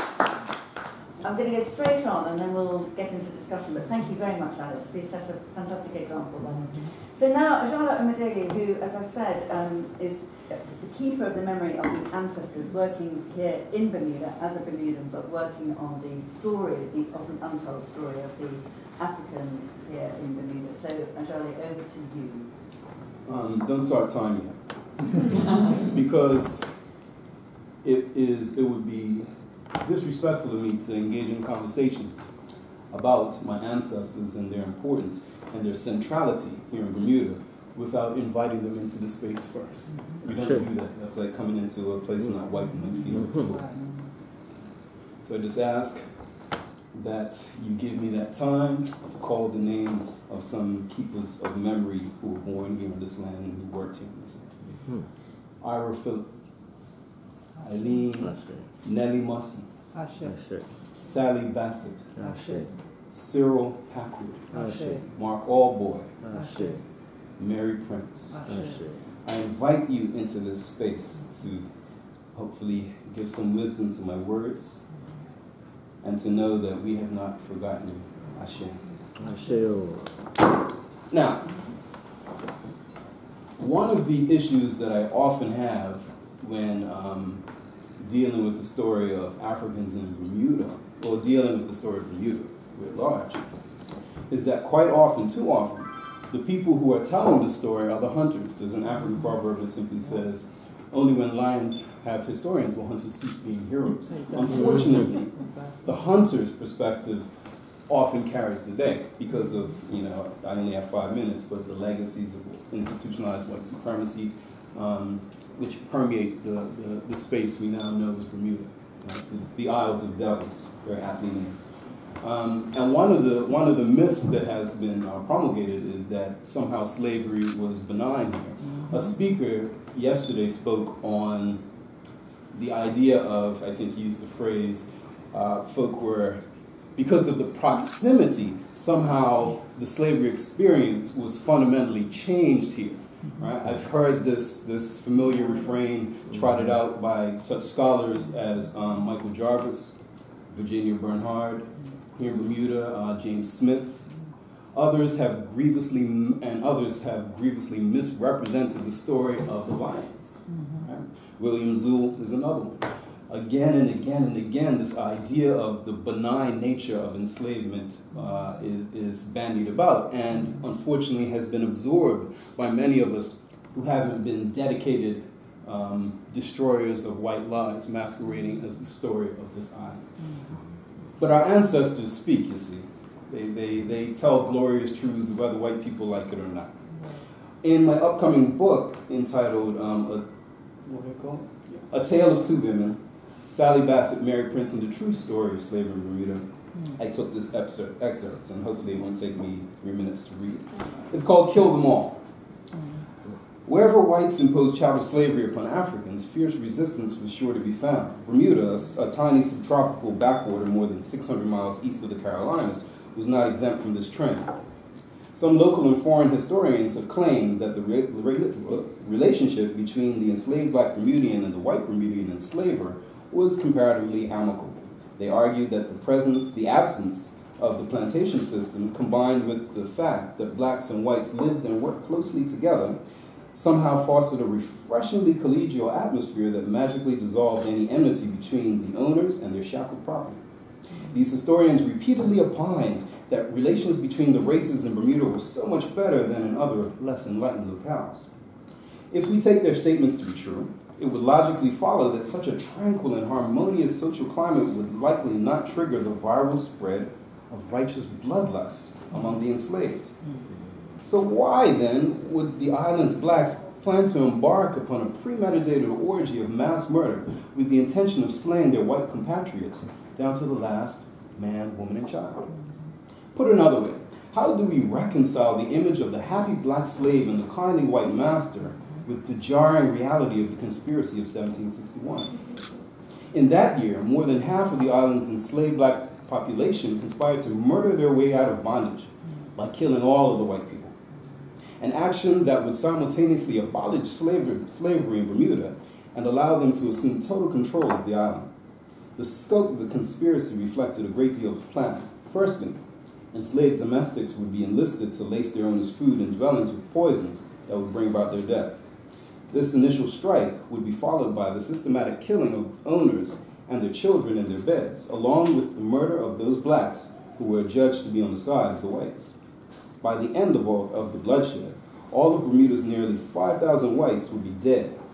I'm going to get straight on and then we'll get into discussion, but thank you very much, Alice. You set a fantastic example there. So now, Ajala Omodele, who, as I said, um, is, the keeper of the memory of the ancestors, working here in Bermuda as a Bermudan, but working on the story, the often untold story of the Africans here in Bermuda. So, Ajala, over to you. Um, don't start timing because it is it would be disrespectful of me to engage in conversation about my ancestors and their importance and their centrality here in Bermuda without inviting them into the space first. We don't sure. do that. That's like coming into a place and not wiping my feet. Mm-hmm. So I just ask that you give me that time to call the names of some keepers of memory who were born here in this land and who worked here in this land. Mm-hmm. Ira Philip, Eileen, Nellie Musson, Sally Bassett, Cyril Packwood, Mark Allboy, Mary Prince. I invite you into this space to hopefully give some wisdom to my words and to know that we have not forgotten you. Ashe. Ashe. Now, one of the issues that I often have when um, dealing with the story of Africans in Bermuda, or dealing with the story of Bermuda writ large, is that quite often, too often, the people who are telling the story are the hunters. There's an African proverb that simply says, only when lions have historians will hunters cease being heroes. Unfortunately, the hunter's perspective often carries the day because of, you know, I only have five minutes, but the legacies of institutionalized white supremacy, um, which permeate the, the, the, space we now know as Bermuda, right? the, the, Isles of Devils, very aptly named. Um, and one of the one of the myths that has been uh, promulgated is that somehow slavery was benign here. A mm-hmm. speaker yesterday spoke on the idea of, I think he used the phrase, uh, folk were, because of the proximity, somehow the slavery experience was fundamentally changed here. Right? I've heard this, this familiar refrain trotted out by such scholars as um, Michael Jarvis, Virginia Bernhard, here in Bermuda, uh, James Smith. Others have grievously, and others have grievously misrepresented the story of the lions. Right? William Zuill is another one. Again and again and again, this idea of the benign nature of enslavement uh, is, is bandied about and unfortunately has been absorbed by many of us who haven't been dedicated um, destroyers of white lives masquerading as the story of this island. But our ancestors speak, you see. They, they, they tell glorious truths whether white people like it or not. In my upcoming book entitled um, what do call it? A Tale of Two Women, Sally Bassett, Mary Prince, and the True Story of Slavery in Bermuda. Mm. I took this excerpt, excerpt, and hopefully it won't take me three minutes to read. It's called Kill Them All. Wherever whites imposed chattel slavery upon Africans, fierce resistance was sure to be found. Bermuda, a, tiny subtropical backwater more than 600 miles east of the Carolinas, was not exempt from this trend. Some local and foreign historians have claimed that the re re relationship between the enslaved black Bermudian and the white Bermudian enslaver was comparatively amicable. They argued that the presence, the absence of the plantation system, combined with the fact that blacks and whites lived and worked closely together, somehow fostered a refreshingly collegial atmosphere that magically dissolved any enmity between the owners and their shackled property. These historians repeatedly opined that relations between the races in Bermuda were so much better than in other less enlightened locales. If we take their statements to be true, it would logically follow that such a tranquil and harmonious social climate would likely not trigger the viral spread of righteous bloodlust among the enslaved. Mm. So why then would the island's blacks plan to embark upon a premeditated orgy of mass murder with the intention of slaying their white compatriots down to the last man, woman, and child? Put another way, how do we reconcile the image of the happy black slave and the kindly white master with the jarring reality of the conspiracy of 1761? In that year, more than half of the island's enslaved black population conspired to murder their way out of bondage by killing all of the white people. An action that would simultaneously abolish slavery, slavery in Bermuda and allow them to assume total control of the island. The scope of the conspiracy reflected a great deal of planning. Firstly, enslaved domestics would be enlisted to lace their owners' food and dwellings with poisons that would bring about their death. This initial strike would be followed by the systematic killing of owners and their children in their beds, along with the murder of those blacks who were judged to be on the side of the whites. By the end of, all, of the bloodshed, all of Bermuda's nearly 5,000 whites would be dead,